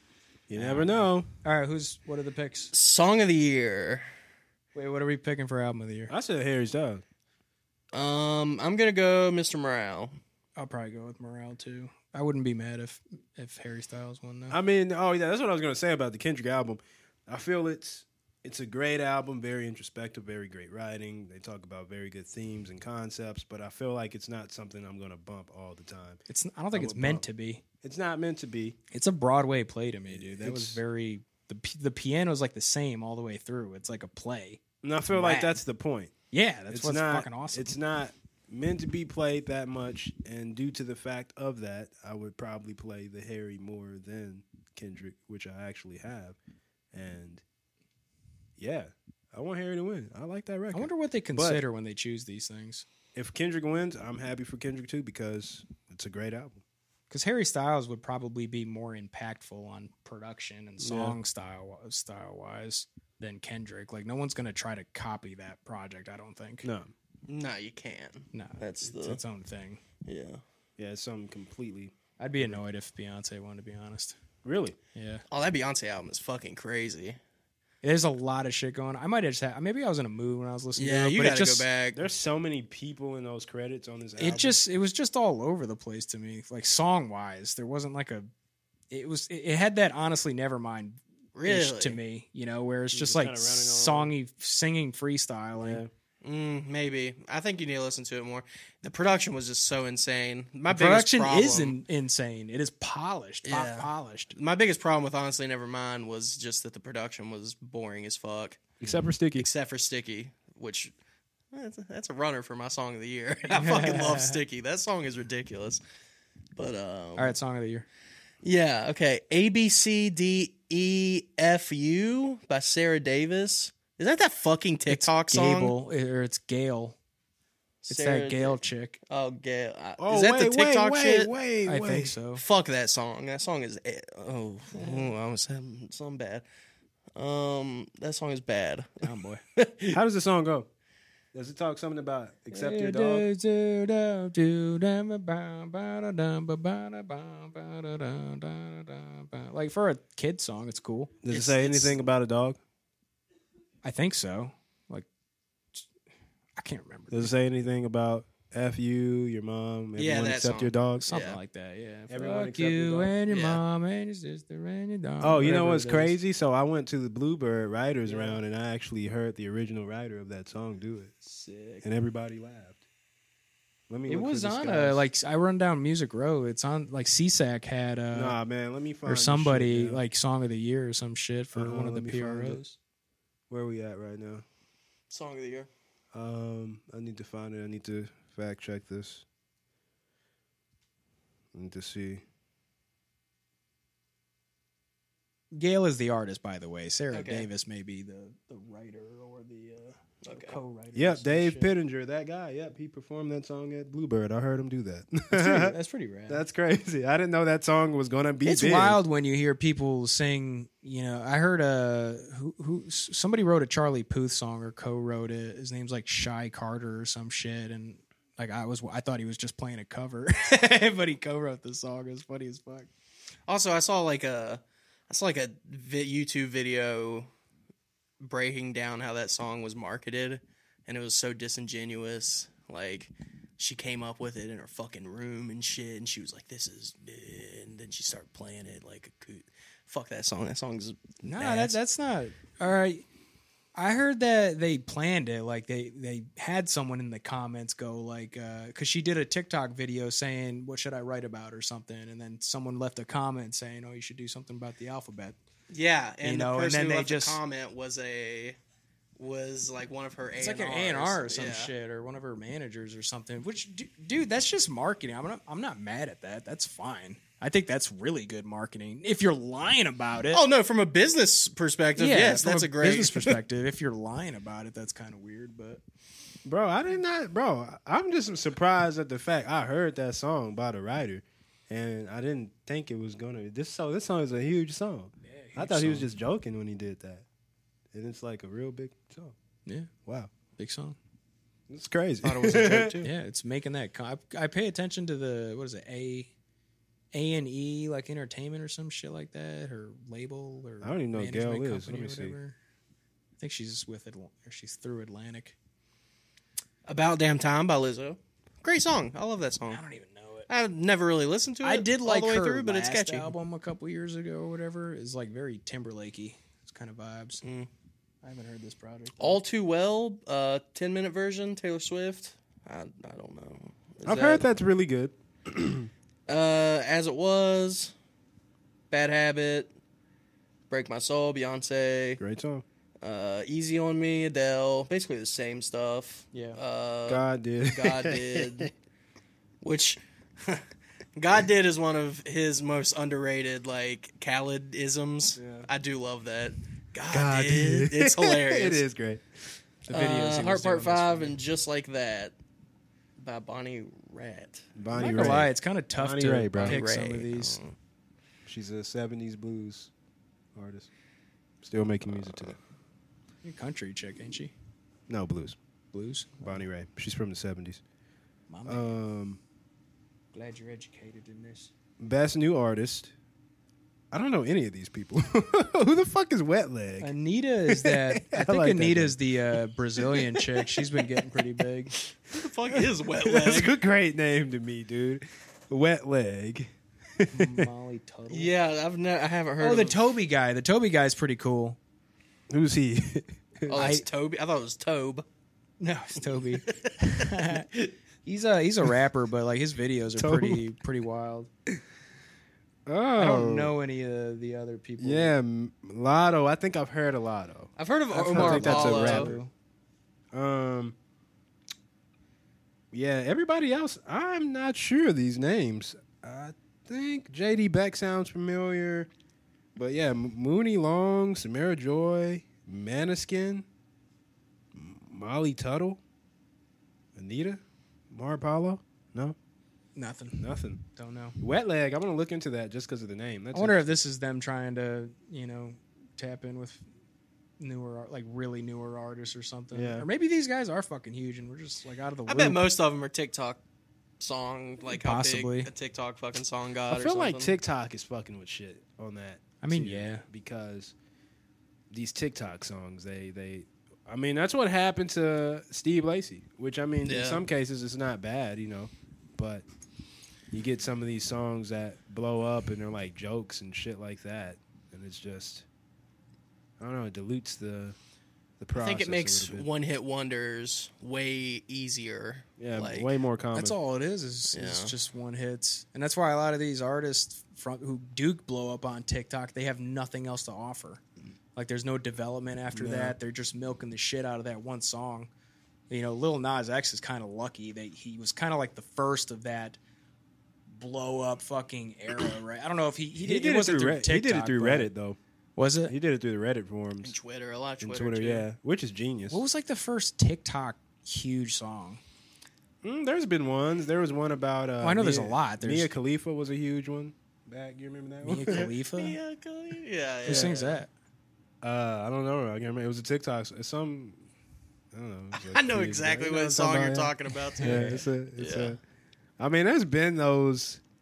You never know. All right, who's what are the picks? song of the year. Wait, what are we picking for album of the year? I said Harry Styles. Um, I'm gonna go Mr. Morale. I'll probably go with Morale too. I wouldn't be mad if if Harry Styles won. Though. I mean, oh yeah, that's what I was gonna say about the Kendrick album. I feel it's it's a great album, very introspective, very great writing. They talk about very good themes and concepts, but I feel like it's not something I'm gonna bump all the time. It's I don't think I it's would meant bump. to be. It's not meant to be. It's a Broadway play to me, dude. That was It's- very the p- the piano's like the same all the way through. It's like a play. And I feel Rad. like that's the point. Yeah, that's it's what's not fucking awesome. It's not meant to be played that much, and due to the fact of that, I would probably play the Harry more than Kendrick, which I actually have. And yeah, I want Harry to win. I like that record. I wonder what they consider when they choose these things. if Kendrick wins, I'm happy for Kendrick too because it's a great album. Because Harry Styles would probably be more impactful on production and song style style wise than Kendrick. Like no one's gonna try to copy that project. I don't think. No, No, you can't. no, That's it's the- its own thing. Yeah. yeah, it's something completely I'd be annoyed if Beyonce won. To be honest, really. yeah. Oh, that Beyonce album is fucking crazy. There's a lot of shit going. on. I might have just had, maybe I was in a mood when I was listening. Yeah, to it, you but it gotta just, go back. There's so many people in those credits on this. album. It just it was just all over the place to me. Like song wise, there wasn't like a. It was it, it had that honestly never mind Really? to me, you know, where it's just just like kinda running songy singing freestyling. Yeah. Mm, maybe. I think you need to listen to it more. The production was just so insane. My biggest Production problem, is in, insane. It is polished, pop Yeah. polished. My biggest problem with honestly, never mind, was just that the production was boring as fuck, except for Sticky. except for Sticky, which that's a, that's a runner for my song of the year. I fucking love Sticky. That song is ridiculous. But um, All right, song of the year. Yeah, okay. A B C D E F U by Sarah Davis. Is that that fucking TikTok song? Gable or it's Gail. It's Sarah- that Gail chick. Oh, Gail. I- Oh, is that wait, the TikTok wait, shit? Wait, wait, I wait. think so. Fuck that song. That song is eh, oh, oh I was having some bad. Um, that song is bad. Oh boy. How does the song go? Does it talk something about accept your dog? Like for a kid song, it's cool. Does it It's- say it's- anything about a dog? I think so. Like I can't remember. Does it say anything about F you, your mom, everyone Yeah, that except song. your dog? Something Yeah. like that, yeah. Everyone Fuck except your you dog. and your Yeah. mom and your sister and your dog. Oh, you know whatever what's it is. crazy? So I went to the Bluebird Writers Round and I actually heard the original writer of that song do it. Sick. And everybody laughed. Let me It look for was this on guy's- a like I run down Music Row. It's on like CSAC had uh Nah man, let me find or this shit, somebody yeah. like Song of the Year or some shit for Uh-uh, one of the let me find it. PROs. Where we at right now? Song of the year. Um, I need to find it. I need to fact check this. I need to see. Gail is the artist, by the way. Sarah Okay. Davis may be the, the writer or the uh, Okay. co-writer. or Yep, some Dave shit. Pittenger, that guy. Yep, he performed that song at Bluebird. I heard him do That's pretty, that. that's pretty rad. That's crazy. I didn't know that song was gonna be. it's big. wild when you hear people sing. You know, I heard a who who s- somebody wrote a Charlie Puth song or co-wrote it. His name's like Shy Carter or some shit, and like I was I thought he was just playing a cover, but he co-wrote the song. It was funny as fuck. Also, I saw like a I saw like a vi- YouTube video breaking down how that song was marketed, and it was so disingenuous. Like she came up with it in her fucking room and shit, and she was like, "This is," and then she started playing it like a coot. Fuck that song. That song's No, ass. that, that's not all right. I heard that they planned it, like they they had someone in the comments go like, because she did a TikTok video saying, "What should I write about?" or something, and then someone left a comment saying, "Oh, you should do something about the alphabet." yeah. And You know, and the person then who they left just- the comment was a was like one of her. It's like an A and R or some shit, or one of her managers or something. Which, du- dude, that's just marketing. I'm not I'm not mad at that. That's fine. I think that's really good marketing. If you're lying about it, Oh no! From a business perspective, yes, from that's a, great business perspective. If you're lying about it, that's kind of weird, but. bro. I did not, bro. I'm just surprised at the fact I heard that song by the writer, and I didn't think it was gonna. This so this song is a huge song. I thought he was just joking when he did that, and it's like a real big song. Yeah, Wow, big song. it's crazy. thought it was a joke too. Yeah, it's making that. co- I, I pay attention to the what is it a a and e like entertainment or some shit like that or label or I don't even know what management Gayle is. company Let me or see. whatever. I think she's with it or she's through Atlantic. About Damn Time by Lizzo. Great song. I love that song. I don't even know it. I've never really listened to it. I did like Uh, all the way her through, but it's last catchy. album a couple years ago or whatever is like very Timberlakey. It's kind of vibes. Mm. I haven't heard this project. All Too Well, uh, ten minute version. Taylor Swift. I, I don't know. Is I've heard that's really good. Uh, As it was, Bad Habit, Break My Soul, Beyonce, Great song. uh, Easy on Me, Adele, basically the same stuff. Yeah. Uh, God did. God did, which God did is one of his most underrated like Khaled isms. Yeah. I do love that. God, God did. did. It's hilarious. it is great. The Uh, he was Heart Part doing was Five funny. and Just Like That by Bonnie Rat. I'm Bonnie not gonna lie, Raitt. it's kind of tough Bonnie to Raitt, bro. Oh. pick Bonnie some of Raitt. these. She's a '70s blues artist, still making music today. You're a country chick, ain't she? No blues. Blues. Bonnie Ray. She's from the '70s. Mama, Um, glad you're educated in this. best new artist. I don't know any of these people. Who the fuck is Wet Leg? Anita is that. I I like think that Anita's the uh, Brazilian chick. She's been getting pretty big. Who the fuck is Wet That's Leg? a great name to me, dude. Wet Leg. Molly Tuttle. yeah, I've never, I haven't heard. Oh, of the him. Toby guy. The Toby guy's pretty cool. Who's he? Oh, that's Toby. I thought it was Tobe. No, it's Toby. he's a he's a rapper, but like his videos are Toby. pretty pretty wild. oh, I don't know any of the other people. Yeah, M- Lotto. I think I've heard of Lotto. I've heard of I've Omar think heard that's a Apollo. rapper. Um. Yeah, everybody else. I'm not sure of these names. I think JD Beck sounds familiar, but yeah, M- Mooney Long, Samara Joy, Maniskin, M- Molly Tuttle, Anita, Mar Apollo. No, Nothing. nothing. Don't know. Wet leg. I'm gonna look into that just because of the name. That's I wonder if this is them trying to, you know, tap in with newer, art- like really newer artists or something. Yeah. Or maybe these guys are fucking huge and we're just like out of the I loop. bet most of them are TikTok song, like how Possibly. big a TikTok fucking song I god. feel or like something. TikTok is fucking with shit on that. I mean, too, yeah. because these TikTok songs, they they, I mean, that's what happened to Steve Lacy. Which I mean, in Yeah. some cases, it's not bad, you know, but you get some of these songs that blow up and they're like jokes and shit like that, and it's just, I don't know, it dilutes the the I process. think it a makes little bit. one hit wonders way easier. yeah like, way more common. That's all it is. Is, is Yeah. just one hits, and that's why a lot of these artists from who do blow up on TikTok, they have nothing else to offer. Like there's no development after No. that. They're just milking the shit out of that one song. You know, Lil Nas X is kind of lucky that he was kind of like the first of that blow up fucking era, right? I don't know if he He he, did, did, it it wasn't through through Reddit. TikTok. He did it through but- Reddit though. Was it? He did it through the Reddit forums. And Twitter, a lot of And Twitter. Twitter, too. yeah, which is genius. What was like the first TikTok huge song? Mm, there's been ones. There was one about. Uh, Oh, I know there's a lot. There's- Mia Khalifa was a huge one. Back, you remember that Mia one? Khalifa. Yeah, cool. yeah, Who yeah. sings that? uh, I don't know. I can't remember. It was a TikTok. It's some. I don't know. It was like I know three years exactly ago. what You know song I'm you're about, talking about. Too. Yeah, yeah it's a. It's Yeah. a. I mean, there's been those